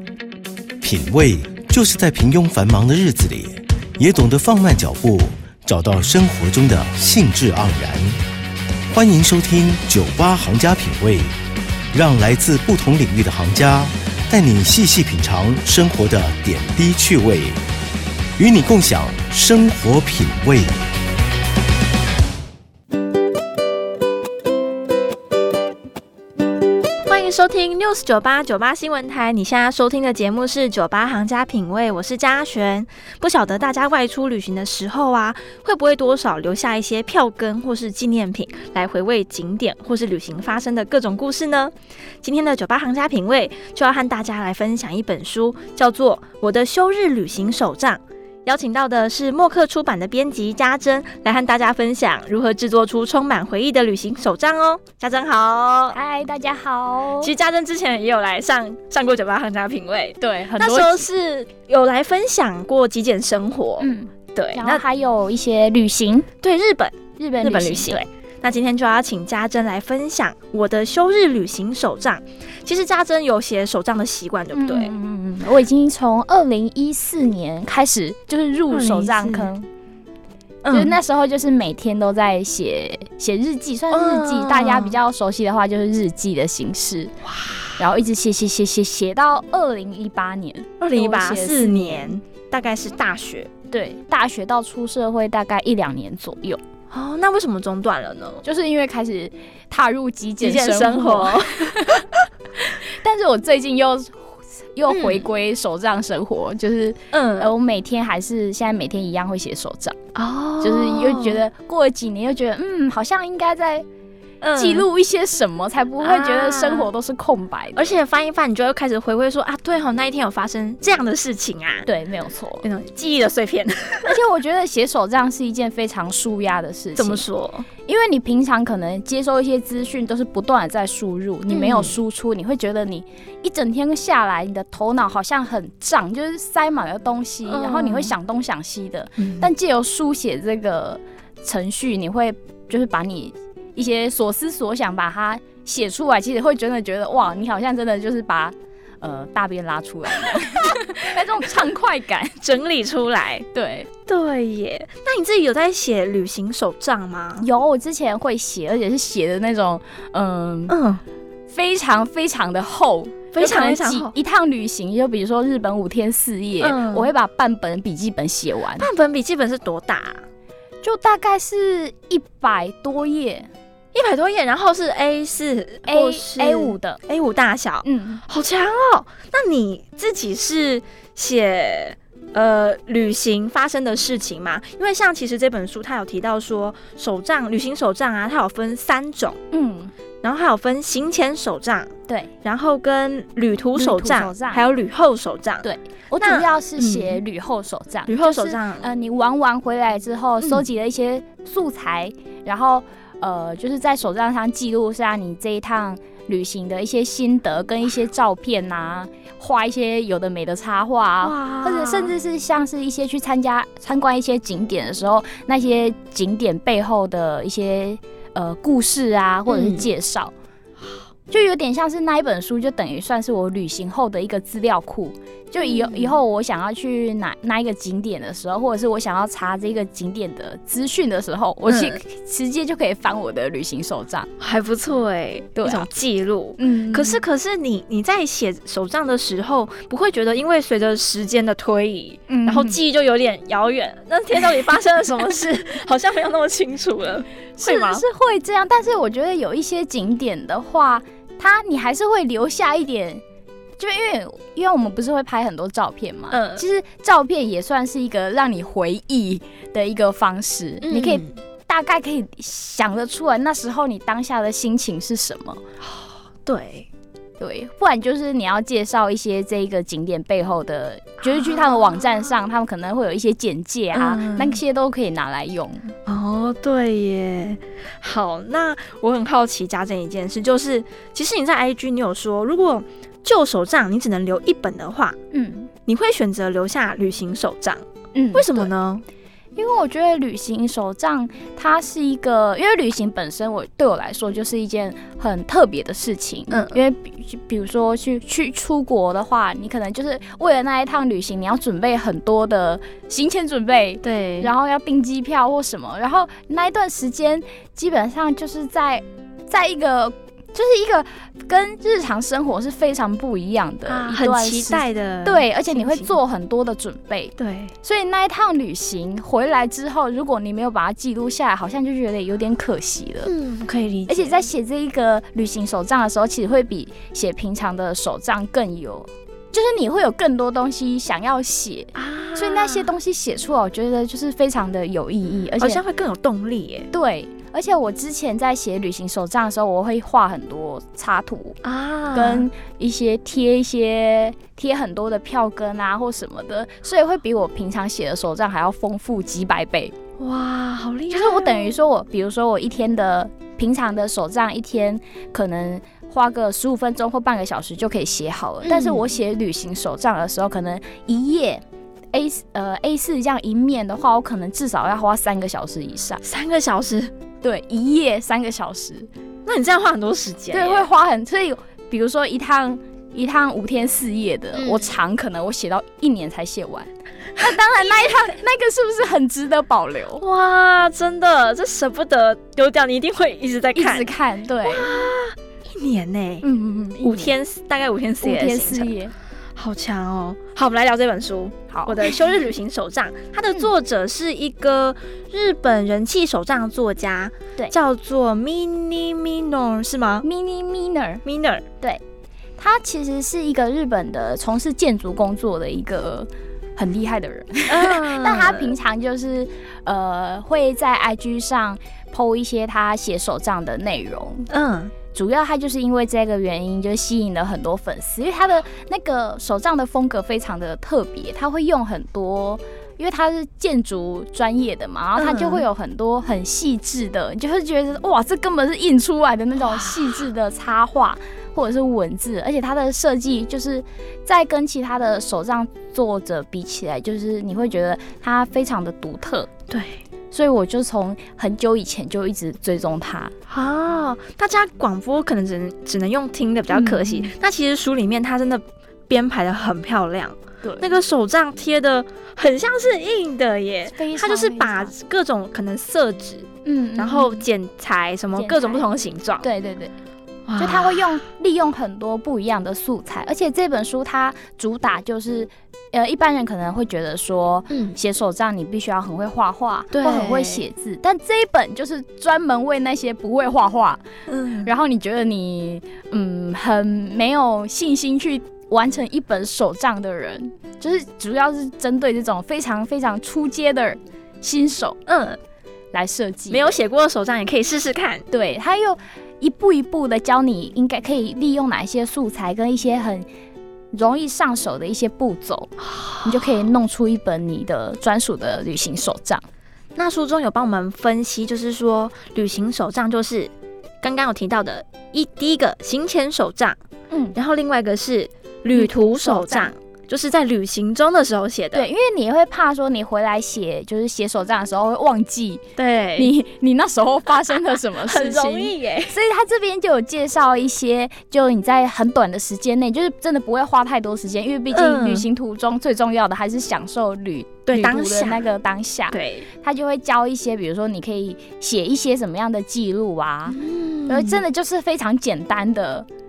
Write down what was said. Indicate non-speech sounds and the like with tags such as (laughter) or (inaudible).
品味就是在平庸繁忙的日子里，也懂得放慢脚步，找到生活中的兴致盎然。欢迎收听《酒吧行家品味》，让来自不同领域的行家带你细细品尝生活的点滴趣味，与你共享生活品味。欢迎收听 News 九八九八新闻台，你现在收听的节目是《酒吧行家品味》，我是嘉璇。不晓得大家外出旅行的时候啊，会不会多少留下一些票根或是纪念品，来回味景点或是旅行发生的各种故事呢？今天的《酒吧行家品味》就要和大家来分享一本书，叫做《我的休日旅行手账》。邀请到的是默克出版的编辑家珍，来和大家分享如何制作出充满回忆的旅行手账哦。家珍好，嗨，大家好。其实家珍之前也有来上上过酒吧行家品味，对，很那多时候是有来分享过极简生活，嗯，对，然后哦哎那还有一些旅行，对日本日本日本旅行对，那今天就要请家珍来分享我的休日旅行手账。其实家珍有写手账的习惯，对不对？嗯嗯嗯，我已经从二零一四年开始就是入手账坑，嗯就是那时候就是每天都在写写日记，算日记，嗯大家比较熟悉的话就是日记的形式，哇，然后一直写写写写写到二零一八年，二零一八我写四四年，大概是大学对，大学到出社会大概一两年左右，哦。那为什么中断了呢？就是因为开始踏入极极简简生活，但是我最近又又回归手账生活，就是嗯呃，我每天还是现在每天一样会写手账，哦就是又觉得过了几年又觉得嗯，好像应该在嗯记、录一些什么，才不会觉得生活都是空白嗯的。而且翻一翻，你就会开始回味说啊，对哦，那一天有发生这样的事情啊，。对，没有错那种记忆的碎片。 (laughs) 而且我觉得写手账是一件非常舒压的事情。怎么？说？因为你平常可能接收一些资讯都是不断的在输入，你没有嗯输出，你会觉得你一整天下来，你的头脑好像很胀，就是塞满了东西，嗯然后你会想东想西的。嗯但借由书写这个程序，你会就是把你一些所思所想把它写出来，其实会真的觉得哇，你好像真的就是把呃大便拉出来 (laughs) 一样，那种畅快感。整理出来。对，对耶，那你自己有在写旅行手账吗？有我之前会写，而且是写的那种嗯、嗯，非常非常的厚。非常非有可能常几厚一趟旅行，就比如说日本五天四夜，嗯我会把半本笔记本写完，半本笔记本是多大啊、就大概是一百多页一百多页，然后是 A 四、 ，A A 五、的， A 五大小，嗯，好强哦！那你自己是写呃旅行发生的事情吗？因为像其实这本书它有提到说手账、旅行手账啊，它有分三种，嗯，然后还有分行前手账，对然后跟旅途手旅账途手，账还有旅后手账。对我主那嗯要是写旅后手账，旅后手账就是呃，你玩完回来之后，嗯收集了一些素材，然后呃，就是在手账上记录下你这一趟旅行的一些心得跟一些照片呐、画一些有的没的插画啊。哇或者甚至是像是一些去参加参观一些景点的时候，那些景点背后的一些呃故事啊，或者是嗯介绍，就有点像是那一本书，就等于算是我旅行后的一个资料库。就以嗯以后我想要去哪哪一个景点的时候，或者是我想要查这个景点的资讯的时候，我去嗯直接就可以翻我的旅行手账。还不错哎，对啊一种记录。嗯可是，可是你你在写手账的时候，不会觉得因为随着时间的推移，然然后记忆就有点遥远，那天到底发生了什么事， (laughs) 好像没有那么清楚了，是啊会吗？是会这样，但是我觉得有一些景点的话，它你还是会留下一点，就因为因为我们不是会拍很多照片嘛，嗯其实照片也算是一个让你回忆的一个方式，你可以嗯大概可以想得出来那时候你当下的心情是什么。对，对，不然就是你要介绍一些这个景点背后的，就是去他们网站上，他们可能会有一些简介啊，啊嗯那些都可以拿来用。哦，对耶。好，那我很好奇家政一件事，就是其实你在 IG 你有说，如果旧手账你只能留一本的话，嗯你会选择留下旅行手账，嗯为什么呢？因为我觉得旅行手账它是一个，因为旅行本身我对我来说就是一件很特别的事情。嗯因为比比如说去去出国的话，你可能就是为了那一趟旅行，你要准备很多的行前准备，对，然后要订机票或什么，然后那一段时间基本上就是在在一个。就是一个跟日常生活是非常不一样的、啊，呃一很段期时待的，对，而且你心会情做很多的准备，对，所以那一趟旅行回来之后，如果你没有把它记录下来，好像就觉得有点可惜了。嗯，可以理解。而且在写这一个旅行手账的时候，其实会比写平常的手账更有，就是你会有更多东西想要写，啊，所以那些东西写出来，我觉得就是非常的有意义，而好且像会更有动力耶对，而且我之前在写旅行手账的时候，我会画很多插图，啊，跟一些贴一些贴很多的票根啊或什么的，所以会比我平常写的手账还要丰富几百倍。哇，好厉害就哦！是我等于说我，比如说我一天的平常的手账，一天可能花个十五分钟或半个小时就可以写好了，嗯但是我写旅行手账的时候，可能一页。A 呃 A 四这样一面的话，我可能至少要花三个小时以上。三个小时，对，一页三个小时。那你这样花很多时间耶，对，会花很，所以比如说一趟一趟五天四夜的，嗯我长可能我写到一年才写完。 (laughs) 那当然，那一趟那个是不是很值得保留？哇，真的，这舍不得丢掉，你一定会一直在一看直看，对，一年呢，嗯嗯嗯，五一年天大概五天四五夜的天行四程，夜，好强哦！好，我们来聊这本书。好，我的《休日旅行手账》，它的作者是一个日本人气手账作家，对叫做 Mini Minor 是吗 mini miner， ？Minor 他其实是一个日本的从事建筑工作的一个很厉害的人。 (laughs) 嗯但他平常就是呃会在 IG 上 PO 一些他写手账的内容，嗯主要他就是因为这个原因，就吸引了很多粉丝，因为他的那个手账的风格非常的特别，他会用很多。因为他是建筑专业的嘛，然后他就会有很多很细致的，你就会觉得哇，这根本是印出来的那种细致的插画或者是文字，而且它的设计就是在跟其他的手账作者比起来，就是你会觉得它非常的独特，对。所以我就从很久以前就一直追踪他，哦，大家广播可能只能只能用听的，比较可惜。嗯那其实书里面它真的编排的很漂亮，对那个手账贴的很像是印的耶。非它常就是非把常各种可能色纸，嗯，然后嗯剪裁什么剪裁各种不同的形状，对对对，哇，就他会用利用很多不一样的素材，而且这本书它主打就是，呃，一般人可能会觉得说。嗯写手账你必须要很会画画，对或很会写字，但这一本就是专门为那些不会画画，嗯，然后你觉得你嗯很没有信心去完成一本手账的人，就是主要是针对这种非常非常出街的新手嗯，来设计。没有写过的手账也可以试试看。对，他又一步一步的教你应该可以利用哪一些素材跟一些很容易上手的一些步骤，你就可以弄出一本你的专属的旅行手账。那书中有帮我们分析，就是说旅行手账就是刚刚有提到的一第一个行前手账，嗯，然后另外一个是旅途手账旅，就是在旅行中的时候写的。对，因为你会怕说你回来写就是写手账的时候会忘记对你你你那时候发生了什么事 (laughs) 情，很容易耶。所以他这边就有介绍一些，就你在很短的时间内，就是真的不会花太多时间，因为毕竟嗯旅行途中最重要的还是享受旅对旅途当的下那个当下。对，他就会教一些，比如说你可以写一些什么样的记录啊，然后真的的就是非常简单的。